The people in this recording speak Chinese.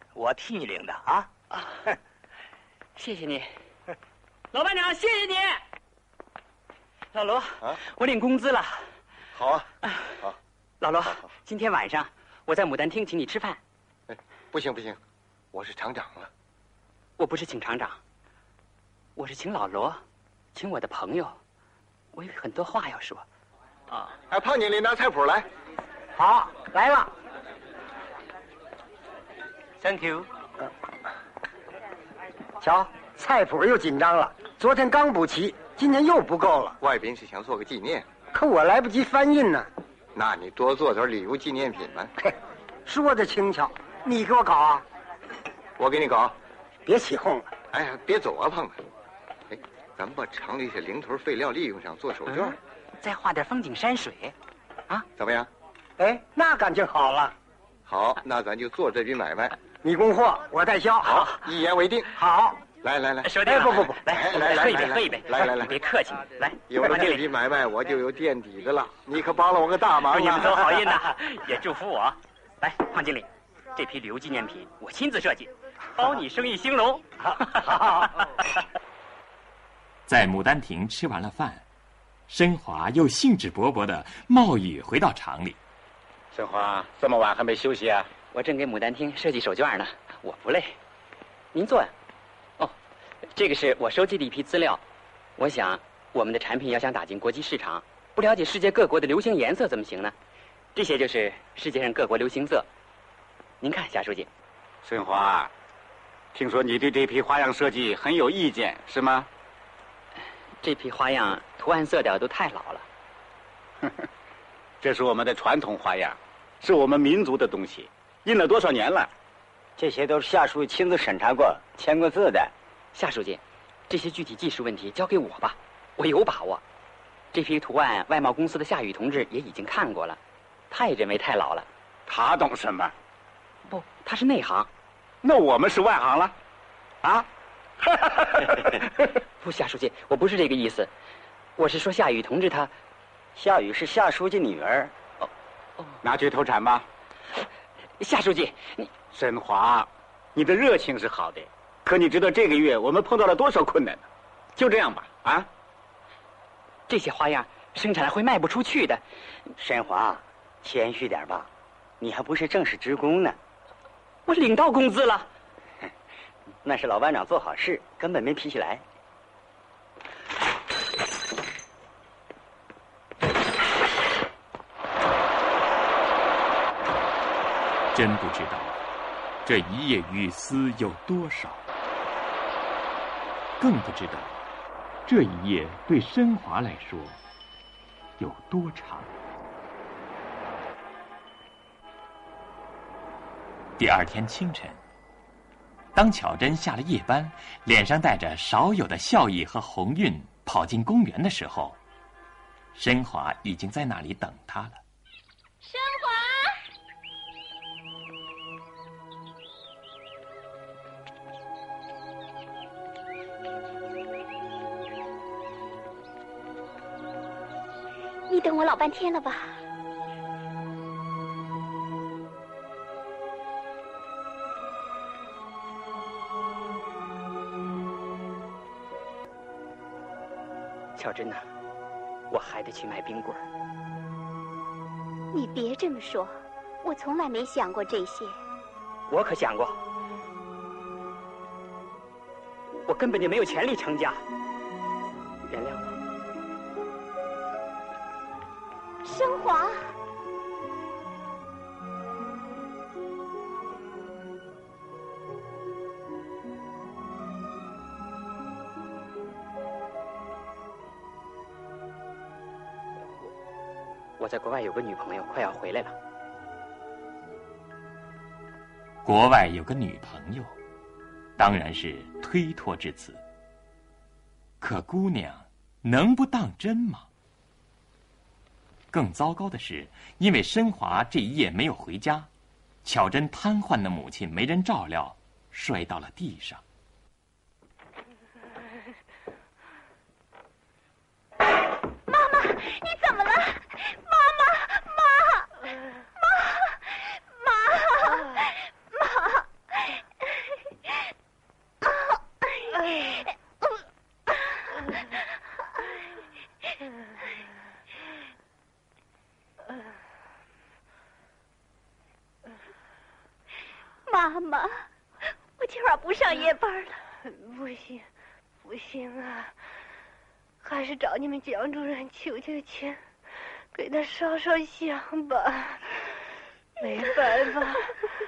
我替你领的啊！啊，谢谢你，老班长，谢谢你。老罗，啊，我领工资了。好啊，好。老罗，今天晚上我在牡丹厅请你吃饭。哎，不行不行，我是厂长啊。我不是请厂长，我是请老罗，请我的朋友。我有很多话要说，啊！哎，胖经理拿菜谱来，好，来了。Thank you。瞧，菜谱又紧张了。昨天刚补齐，今天又不够了。外宾是想做个纪念，可我来不及翻印呢。那你多做点礼物纪念品吧。嘿，说的轻巧，你给我搞啊？我给你搞，别起哄了。哎呀，别走啊，胖子。哎咱们把厂里些零头废料利用上做手绢，再画点风景山水，啊，怎么样？哎，那感情好了。好，那咱就做这笔买卖。你供货，我代销。好，一言为定。好，来来来，兄弟，不不不，来来来，喝一杯，喝一杯。来来来，别客气，来。有了这笔买卖，我就有垫底的了。你可帮了我个大忙。祝你们走好运呐，也祝福我。来，胖经理，这批旅游纪念品我亲自设计，包你生意兴隆。好。在牡丹亭吃完了饭，申华又兴致勃勃的冒雨回到厂里。申华，这么晚还没休息啊？我正给牡丹亭设计手绢呢，我不累。您坐呀。哦，这个是我收集的一批资料。我想，我们的产品要想打进国际市场，不了解世界各国的流行颜色怎么行呢？这些就是世界上各国流行色。您看，夏书记。春华，听说你对这批花样设计很有意见，是吗？这批花样图案色调都太老了。这是我们的传统花样，是我们民族的东西，印了多少年了？这些都是夏书记亲自审查过、签过字的。夏书记，这些具体技术问题交给我吧，我有把握。这批图案，外贸公司的夏雨同志也已经看过了，他也认为太老了。他懂什么？不，他是内行。那我们是外行了，啊？不，夏书记，我不是这个意思，我是说夏雨同志他。夏雨是夏书记女儿，哦，拿去投产吧。夏书记，你沈华，你的热情是好的，可你知道这个月我们碰到了多少困难呢？就这样吧，啊？这些花样生产了会卖不出去的。沈华，谦虚点吧，你还不是正式职工呢。我领到工资了。那是老班长做好事，根本没批起来。真不知道这一夜雨丝有多少，更不知道这一夜对申华来说有多长。第二天清晨，当巧珍下了夜班，脸上带着少有的笑意和红晕，跑进公园的时候，申华已经在那里等她了。申华。你等我老半天了吧？巧珍呐，我还得去买冰棍儿。你别这么说，我从来没想过这些。我可想过，我根本就没有权利成家。原谅我。在国外有个女朋友，快要回来了。国外有个女朋友，当然是推脱至此。可姑娘能不当真吗？更糟糕的是，因为申华这一夜没有回家，巧珍瘫痪的母亲没人照料，摔到了地上。妈妈，你怎么了？妈妈，妈，妈，妈，妈，妈妈，我今晚不上夜班了。不行，不行啊！还是找你们蒋主任求求情，给他烧烧香吧。没办法，